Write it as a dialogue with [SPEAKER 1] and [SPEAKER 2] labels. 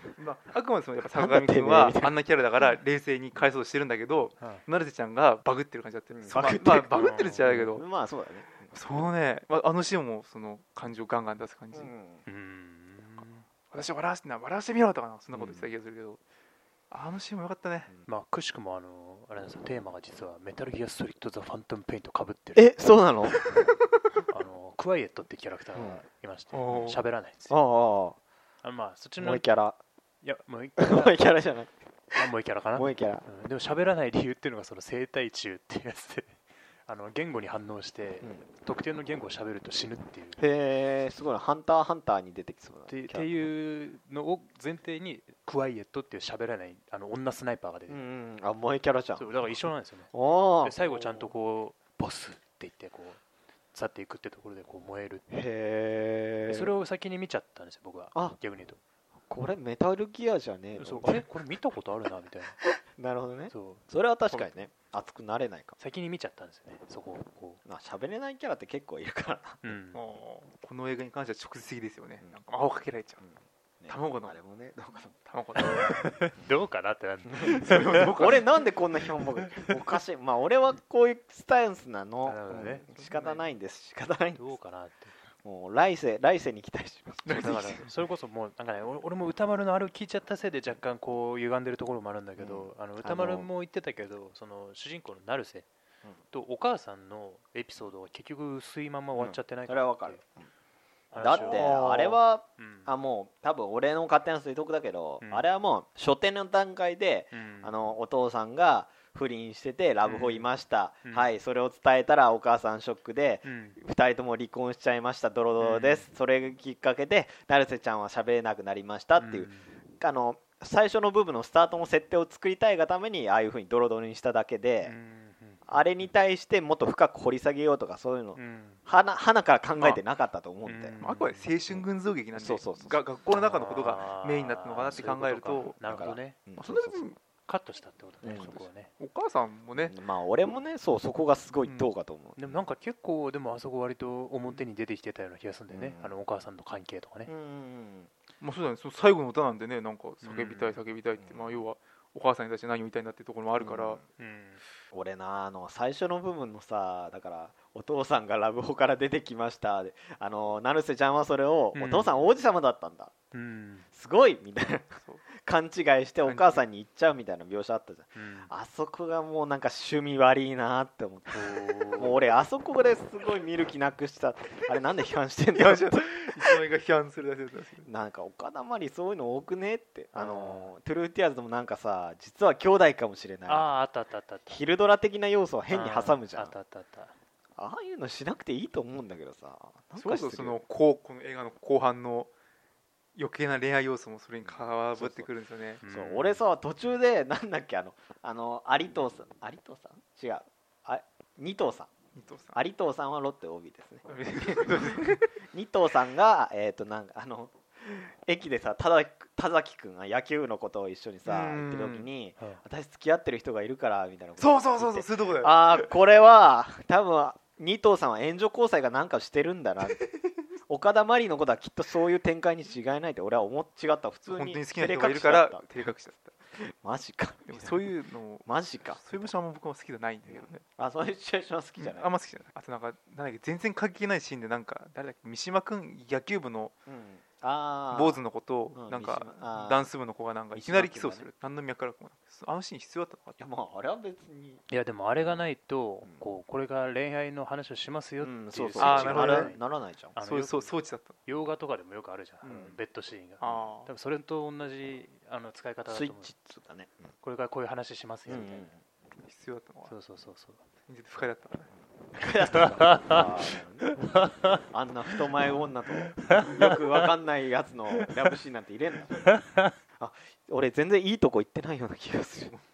[SPEAKER 1] まあ、あくまでそのやっぱ
[SPEAKER 2] なん
[SPEAKER 1] 相
[SPEAKER 2] だ
[SPEAKER 1] 模君は
[SPEAKER 2] てめえみたい
[SPEAKER 1] あんなキャラだから冷静に回想してるんだけど
[SPEAKER 3] ほどね
[SPEAKER 1] 成瀬ちゃんがバグってる感じだったよね、
[SPEAKER 2] うん
[SPEAKER 1] まあ
[SPEAKER 2] バグってる
[SPEAKER 1] まあバグってるじゃないけど、
[SPEAKER 2] まあそうだね
[SPEAKER 1] そのね、まあ、あのシーンもその感情ガンガン出す感じ、
[SPEAKER 3] うんうん
[SPEAKER 1] 私を笑わせてな笑わせてみろとかなそんなこと言ってた気がするけど、あのシーンも良かったね
[SPEAKER 3] まあくしくもあのあれなんですよテーマが実はメタルギアソリッド・ザ・ファントム・ペイントかぶってる
[SPEAKER 2] えそうなのあ
[SPEAKER 3] あのクワイエットってキャラクターがいまして
[SPEAKER 1] うんおー
[SPEAKER 3] 喋らないんです
[SPEAKER 2] あ
[SPEAKER 3] よ
[SPEAKER 2] も
[SPEAKER 3] あまあそっちの
[SPEAKER 2] う
[SPEAKER 3] い
[SPEAKER 2] キャラ
[SPEAKER 3] やもう一
[SPEAKER 2] もうキャラじゃない
[SPEAKER 3] あもう一キャラかな
[SPEAKER 2] もうキャラ
[SPEAKER 3] うんでも喋らない理由っていうのがその生態中っていうやつで あの言語に反応して、
[SPEAKER 2] うん
[SPEAKER 3] 特定の言語を喋ると死ぬっていう
[SPEAKER 2] へえすごいなハンターハンターに出てきそうな
[SPEAKER 3] て
[SPEAKER 2] キ
[SPEAKER 3] っ
[SPEAKER 2] ャラ
[SPEAKER 3] ていうのを前提にクワイエットっていう喋らないあの女スナイパーが出て
[SPEAKER 2] う
[SPEAKER 3] く
[SPEAKER 2] ん
[SPEAKER 3] る、
[SPEAKER 2] うんあもうキャラじゃん
[SPEAKER 3] そうだから一緒なんですよね
[SPEAKER 2] お
[SPEAKER 3] で
[SPEAKER 2] お
[SPEAKER 3] 最後ちゃんとこうボスって言ってこう去っていくってところでこう燃える
[SPEAKER 2] へえ
[SPEAKER 3] それを先に見ちゃったんですよ僕は
[SPEAKER 2] あ
[SPEAKER 3] 逆に言う
[SPEAKER 2] これメタルギアじゃねえ
[SPEAKER 3] と
[SPEAKER 2] の
[SPEAKER 3] そうあれこれ見たことあるなみたいな
[SPEAKER 2] なるほどね
[SPEAKER 3] そう
[SPEAKER 2] それは確かにね熱くなれないか
[SPEAKER 3] 先に見ちゃったんですよねそこをこ
[SPEAKER 2] もな喋れないキャラって結構いるからな
[SPEAKER 3] う、うん、
[SPEAKER 1] もうこの映画に関しては直接的ですよね
[SPEAKER 2] う、ん
[SPEAKER 1] なんか魔法かけられちゃう、
[SPEAKER 2] ね
[SPEAKER 1] 卵の
[SPEAKER 2] あれもねどうかと思
[SPEAKER 1] 卵の
[SPEAKER 3] どうかなってなんで
[SPEAKER 1] それもどう
[SPEAKER 2] っ
[SPEAKER 1] か
[SPEAKER 2] た俺なんでこんな評判おか しいまあ俺はこういうスタンスなの
[SPEAKER 3] なるほどね
[SPEAKER 2] うん仕方ないんです仕方ないんです
[SPEAKER 3] どうかなって
[SPEAKER 2] もう来世来世に期待します
[SPEAKER 1] な
[SPEAKER 3] だ
[SPEAKER 1] ん
[SPEAKER 3] から
[SPEAKER 1] か
[SPEAKER 3] それこそもうなんかね俺俺も歌丸のあれを聞いちゃったせいで若干こう歪んでるところもあるんだけど、あの歌丸も言ってたけどその主人公の成瀬とお母さんのエピソードは結局薄いまま終わっちゃってない
[SPEAKER 2] それはわかるだ
[SPEAKER 3] 話を
[SPEAKER 2] ってあれは
[SPEAKER 3] うん
[SPEAKER 2] あもう多分俺の勝手な推測だけど、
[SPEAKER 3] うん
[SPEAKER 2] あれはもう初手の段階で、
[SPEAKER 3] うん
[SPEAKER 2] あのお父さんが不倫しててラブホいました、
[SPEAKER 3] うん
[SPEAKER 2] はいそれを伝えたらお母さんショックで、
[SPEAKER 3] うん
[SPEAKER 2] 2人とも離婚しちゃいましたドロドロです、それがきっかけで成瀬ちゃんは喋れなくなりましたっていう、あの最初の部分のスタートの設定を作りたいがためにああいうふうにドロドロにしただけ
[SPEAKER 3] うん
[SPEAKER 2] で、
[SPEAKER 3] うん
[SPEAKER 2] あれに対してもっと深く掘り下げようとかそういうの、
[SPEAKER 3] うん
[SPEAKER 2] はな花から考えてなかったと思うんだよ
[SPEAKER 3] うん
[SPEAKER 1] あくまで青春群像劇なんで
[SPEAKER 2] そうそうそう
[SPEAKER 1] が学校の中のことがメインになってるのかなって考える
[SPEAKER 3] あーそうい
[SPEAKER 1] と
[SPEAKER 3] うことかなるほどね
[SPEAKER 2] うん
[SPEAKER 1] まあそんな別に
[SPEAKER 3] カットしたってことね、
[SPEAKER 2] うん
[SPEAKER 3] そこはね
[SPEAKER 1] お母さんもね、
[SPEAKER 2] まあ俺もねそうそこがすごいどうかと思う、
[SPEAKER 3] でもなんか結構でもあそこ割と表に出てきてたような気がするんだよね、
[SPEAKER 2] うん
[SPEAKER 3] あのお母さんと関係とかね、
[SPEAKER 2] うん
[SPEAKER 1] まあ、そうだねその最後の歌なんでねなんか叫びたい叫びたいって、
[SPEAKER 2] うん
[SPEAKER 1] まあ、要はお母さんに対して何を言いたいんだっていうところもあるから、
[SPEAKER 2] うん
[SPEAKER 3] うん
[SPEAKER 2] 俺なあの最初の部分のさだからお父さんがラブホから出てきましたであの成瀬ちゃんはそれを、
[SPEAKER 3] うん
[SPEAKER 2] お父さん王子様だったんだ
[SPEAKER 3] うん
[SPEAKER 2] すごいみたいな
[SPEAKER 1] そう
[SPEAKER 2] 勘違いしてお母さんに言っちゃうみたいな描写あったじゃん
[SPEAKER 3] うん
[SPEAKER 2] あそこがもうなんか趣味悪いなって思って
[SPEAKER 3] おー
[SPEAKER 2] もう俺あそこですごい見る気なくしたあれなんで批判してん
[SPEAKER 1] いや
[SPEAKER 2] だ
[SPEAKER 1] いやいつ の映画批判するだけだったんですけど
[SPEAKER 2] なんか岡田まりそういうの多くねってあのトゥルーティアーズでもなんかさ実は兄弟かもしれ
[SPEAKER 3] あ
[SPEAKER 2] ない
[SPEAKER 3] ああったあったあったあった
[SPEAKER 2] ヒルドラ的な要素を変に挟むじゃん
[SPEAKER 3] あーあったあったあった
[SPEAKER 2] ああいうのしなくていいと思うんだけどさなん
[SPEAKER 1] そう
[SPEAKER 2] か
[SPEAKER 1] そう
[SPEAKER 2] 失
[SPEAKER 1] そ
[SPEAKER 2] 礼
[SPEAKER 1] のこうこの映画の後半の余計な恋愛要素もそれにかぶってくるんですよね
[SPEAKER 2] そう俺さ途中でなんだっけあのあの有藤さん有藤さん違うあ二藤さん
[SPEAKER 1] 伊藤 さん
[SPEAKER 2] 有藤さんはロッテ OB ですね
[SPEAKER 1] あ
[SPEAKER 2] 二藤さんがえっ、となんかあの駅でさ田崎田崎君が野球のことを一緒にさ
[SPEAKER 1] うん
[SPEAKER 2] 言ってる時に
[SPEAKER 3] うん
[SPEAKER 2] 私付き合ってる人がいるからみたいなこと
[SPEAKER 1] そうそうそうそう
[SPEAKER 2] 言って
[SPEAKER 1] そういうとこだよ
[SPEAKER 2] ああこれは多分二藤さんは援助交際がなんかしてるんだなって 岡田真理のことはきっとそういう展開に違いないって俺は思っ違った普通に
[SPEAKER 1] 本当に好きな人がいるから照れ隠しだった
[SPEAKER 2] マジか
[SPEAKER 1] でもそういうのを
[SPEAKER 2] マジか
[SPEAKER 1] そういう部署はもう僕も好きじゃないんだけどね
[SPEAKER 2] あそういうシチュエーションは好きじゃない、
[SPEAKER 1] あんま好きじゃないあとなんかなんだっけ全然関係ないシーンでなんか誰だっけ三島君野球部の
[SPEAKER 2] うんあー
[SPEAKER 1] 坊主のこと
[SPEAKER 2] う
[SPEAKER 1] を
[SPEAKER 2] ん
[SPEAKER 1] なんか
[SPEAKER 2] 三島あー
[SPEAKER 1] ダンス部の子がなんかいきなりキスをする、何の脈からもなくあのシーン必要だったのかっ
[SPEAKER 2] い
[SPEAKER 1] て
[SPEAKER 2] やまああれは別に
[SPEAKER 3] いやでもあれがないと
[SPEAKER 2] うん
[SPEAKER 3] こうこれが恋愛の話をしますよっていう
[SPEAKER 2] そう
[SPEAKER 3] ス
[SPEAKER 2] そ
[SPEAKER 3] イ
[SPEAKER 2] う
[SPEAKER 1] あ
[SPEAKER 3] ッ
[SPEAKER 1] ー
[SPEAKER 3] チ
[SPEAKER 1] なる
[SPEAKER 3] が
[SPEAKER 1] ほ
[SPEAKER 3] あ
[SPEAKER 1] どね
[SPEAKER 2] な
[SPEAKER 3] らない
[SPEAKER 2] るならないじゃん
[SPEAKER 3] あの
[SPEAKER 1] そういう
[SPEAKER 3] よく
[SPEAKER 1] そう装置だったの
[SPEAKER 3] 洋画とかでもよくあるじゃん、
[SPEAKER 1] うん
[SPEAKER 3] あのベッドシーンが
[SPEAKER 1] あ
[SPEAKER 3] 多分それと同じあの使い方だと
[SPEAKER 2] スイッ
[SPEAKER 3] 思う
[SPEAKER 2] チっつうかね、
[SPEAKER 3] これからこういう話します
[SPEAKER 2] うん
[SPEAKER 3] よみたいな、
[SPEAKER 1] 必要だったのか
[SPEAKER 3] そうそうそうそう
[SPEAKER 1] 不快だったのか
[SPEAKER 2] あーあんな太前女とよくわかんないやつのラブシーンなんて入れんなあ俺全然いいとこ行ってないような気がする